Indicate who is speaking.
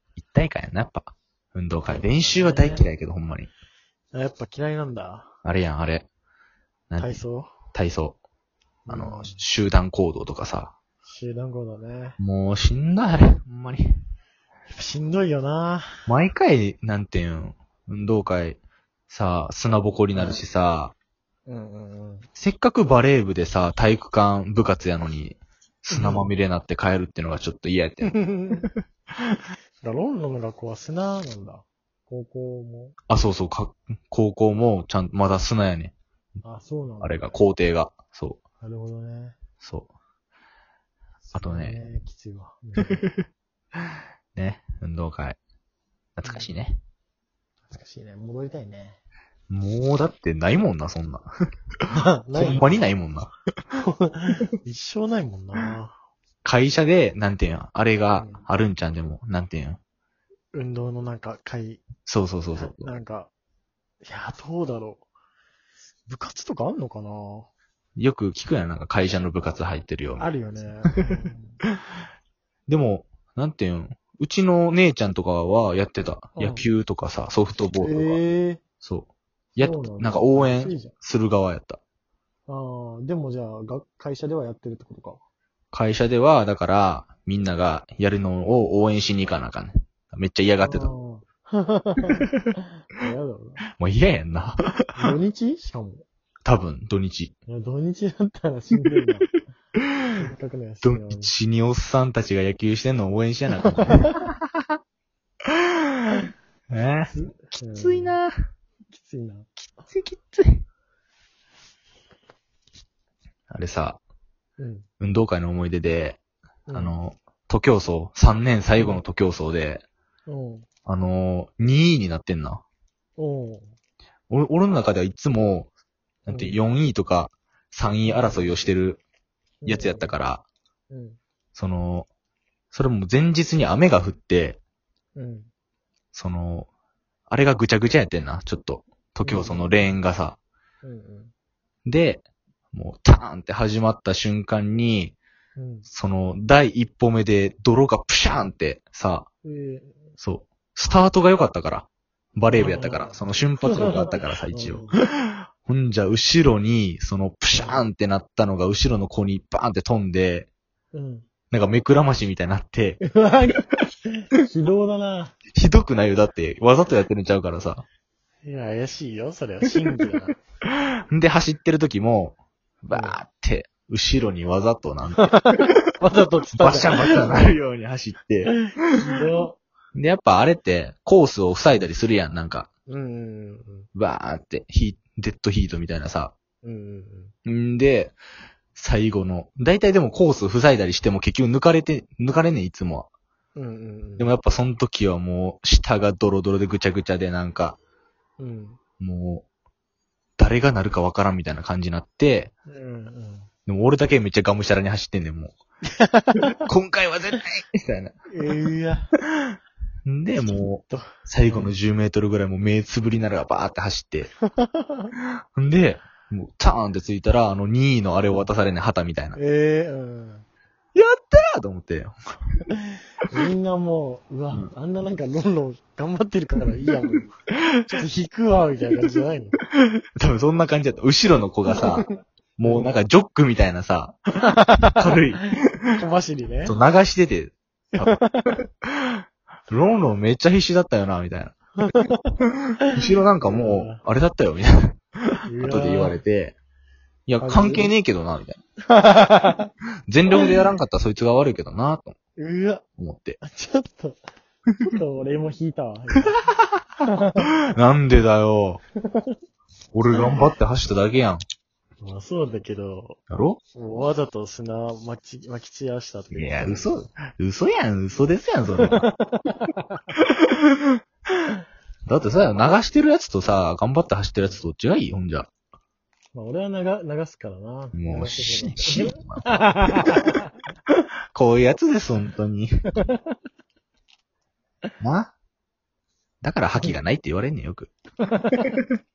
Speaker 1: 一体感やな、やっぱ。運動会。練習は大嫌いやけど、ほんまに。
Speaker 2: あやっぱ嫌いなんだ。
Speaker 1: あれやん、あれ。なんて
Speaker 2: 体操
Speaker 1: 体操。あの、
Speaker 2: うん
Speaker 1: 集団行動とかさ。
Speaker 2: 集団号だね。
Speaker 1: もうしんどい、あれ。ほんまに。
Speaker 2: やっぱしんどいよな。
Speaker 1: 毎回、なんていうん、運動会、さ、砂ぼこりなるしさ、
Speaker 2: うんうんうん。
Speaker 1: せっかくバレー部でさ、体育館部活やのに、砂まみれなって帰るってのがちょっと嫌やってん。
Speaker 2: だロンドンの学校は砂なんだ。高校も。
Speaker 1: あ、そうそう、か、高校もちゃんと、まだ砂やね
Speaker 2: あ、そうなん
Speaker 1: ん。
Speaker 2: だ。
Speaker 1: あれが、校庭が。そう、
Speaker 2: なるほどね。
Speaker 1: そう。あと
Speaker 2: そ
Speaker 1: ね
Speaker 2: う。きついわ。 うん
Speaker 1: ね、運動会。懐かしいね。
Speaker 2: 懐かしいね。戻りたい ね。
Speaker 1: もうだってないもんな、そんな。
Speaker 2: な
Speaker 1: ほん
Speaker 2: い。
Speaker 1: まにないもんな。
Speaker 2: 一生ないもんな。
Speaker 1: 会社で、なんていうんあれが
Speaker 2: うん
Speaker 1: あるんちゃんでも、なんていうん
Speaker 2: 運動のなんか会、
Speaker 1: そうそうそうそう。
Speaker 2: なんか、いや、どうだろう。部活とかあんのかな
Speaker 1: よく聞くやん、なんか会社の部活入ってるよ。
Speaker 2: あるよね。
Speaker 1: でも、なんていうんうちの姉ちゃんとかはやってた。
Speaker 2: うん
Speaker 1: 野球とかさ、ソフ トボールとか。
Speaker 2: ええ
Speaker 1: そう。やっ
Speaker 2: そうなんだ
Speaker 1: なんか応
Speaker 2: いい
Speaker 1: 援
Speaker 2: じゃん。
Speaker 1: する側やった。
Speaker 2: ああ、でもじゃあ、が会社ではやってるってことか。
Speaker 1: 会社では、だから、みんながやるのを応援しに行かなあかんね。めっちゃ嫌がってた。
Speaker 2: あ
Speaker 1: も
Speaker 2: ー。 嫌だろうな。
Speaker 1: う嫌やんな。
Speaker 2: 土日しかも。
Speaker 1: 多分、土日。
Speaker 2: いや、土日だったらしんど いな。せっかくの休
Speaker 1: 土
Speaker 2: みなのに。
Speaker 1: 日におっさんたちが野球してんのを応援しやなあかん ね。ねえ
Speaker 2: き
Speaker 1: きつい。な
Speaker 2: きついな。
Speaker 1: きついきつい。あれさ、
Speaker 2: うん。
Speaker 1: 運動会の思い出で、
Speaker 2: うん
Speaker 1: あ、の、徒競走、3年最後の徒競走で、
Speaker 2: うん。
Speaker 1: あの、2位になってんな。
Speaker 2: おう
Speaker 1: 俺、俺の中ではいつも、なんて
Speaker 2: うん
Speaker 1: 4位とか3位争いをしてるやつやったから、
Speaker 2: うん。
Speaker 1: その、それも前日に雨が降って、
Speaker 2: うん。
Speaker 1: その、あれがぐちゃぐちゃやってんな、ちょっと。徒競走のレーンがさ。
Speaker 2: うん。
Speaker 1: で、もう、ターンって始まった瞬間に、
Speaker 2: うん。
Speaker 1: その、第一歩目で泥がプシャーンってさ、
Speaker 2: え
Speaker 1: そう。スタートが良かったから。バレー部やったか
Speaker 2: うん
Speaker 1: ら。その瞬発力があったからさ、
Speaker 2: ー
Speaker 1: 一応。。ほんじゃ、後ろに、その、プシャーンってなったのが、後ろの子にバーンって飛んで、
Speaker 2: うん。
Speaker 1: なんか目くらましみたいになって、
Speaker 2: うわ、非道だな。
Speaker 1: ひどくないよ。だって、わざとやってるんちゃうからさ。
Speaker 2: えいや、怪しいよ、それは。真偽 だな。
Speaker 1: んで、走ってる時も、バーって、後ろにわざとなんか、
Speaker 2: わざと伝えた。
Speaker 1: バシャバシャなるように走って。
Speaker 2: ひど
Speaker 1: で、やっぱあれって、コースを塞いだりするやん、なんか。
Speaker 2: うんうん
Speaker 1: バーって、ヒデッドヒートみたいなさ。
Speaker 2: うん。うんうん
Speaker 1: んで、最後の。大体でもコース塞いだりしても結局抜かれて、抜かれねえ、いつもは。
Speaker 2: うん。うんうん。
Speaker 1: でもやっぱその時はもう、下がドロドロでぐちゃぐちゃでなんか、
Speaker 2: うん。
Speaker 1: もう、誰がなるかわからんみたいな感じになって、
Speaker 2: うんうん。
Speaker 1: でも俺だけめっちゃがむしゃらに走ってんねん、もう。今回は絶対みたいな。
Speaker 2: うわ。
Speaker 1: んで、もう
Speaker 2: と、
Speaker 1: 最後の10メートルぐらいもう目つぶりながらバーって走って。んで、もう、ターンってついたら、あの2位のあれを渡されんねん、旗みたいな。
Speaker 2: ええうん。
Speaker 1: あーと思って。
Speaker 2: みんなもう、うわ、
Speaker 1: うん
Speaker 2: あんななんかロンロン頑張ってるからいいやもん。ちょっと引くわ、みたいな感じじゃないの。
Speaker 1: 多分そんな感じだった。後ろの子がさ、もうなんかジョックみたいなさ、軽い。
Speaker 2: 小走りね
Speaker 1: そ。う流して て、多分ロンロンめっちゃ必死だったよな、みたいな。後ろなんかもう、あれだったよ、みたいな。後で言われ
Speaker 2: て。
Speaker 1: て。いや、
Speaker 2: あの
Speaker 1: 関係ねえけどな、みたいな。全力でやらんかったらそいつが悪いけどな、と
Speaker 2: うわ、
Speaker 1: 思って。
Speaker 2: ちょっと、ちょっと俺も引いたわ。
Speaker 1: なんでだよ。俺頑張って走っただけやん。
Speaker 2: まあそうだけど、
Speaker 1: だろ
Speaker 2: もうわざと砂まきまき散らしたって。
Speaker 1: いや、嘘、嘘やん、嘘ですやん、それは。 だってさ、流してるやつとさ、頑張って走ってるやつどっちがいいほんじゃ。
Speaker 2: まあ俺は流流すからな。
Speaker 1: もう、
Speaker 2: 流す
Speaker 1: し
Speaker 2: 方、
Speaker 1: し
Speaker 2: が、
Speaker 1: こういうやつです、本当に。 なだから覇気がないって言われんねんよく。って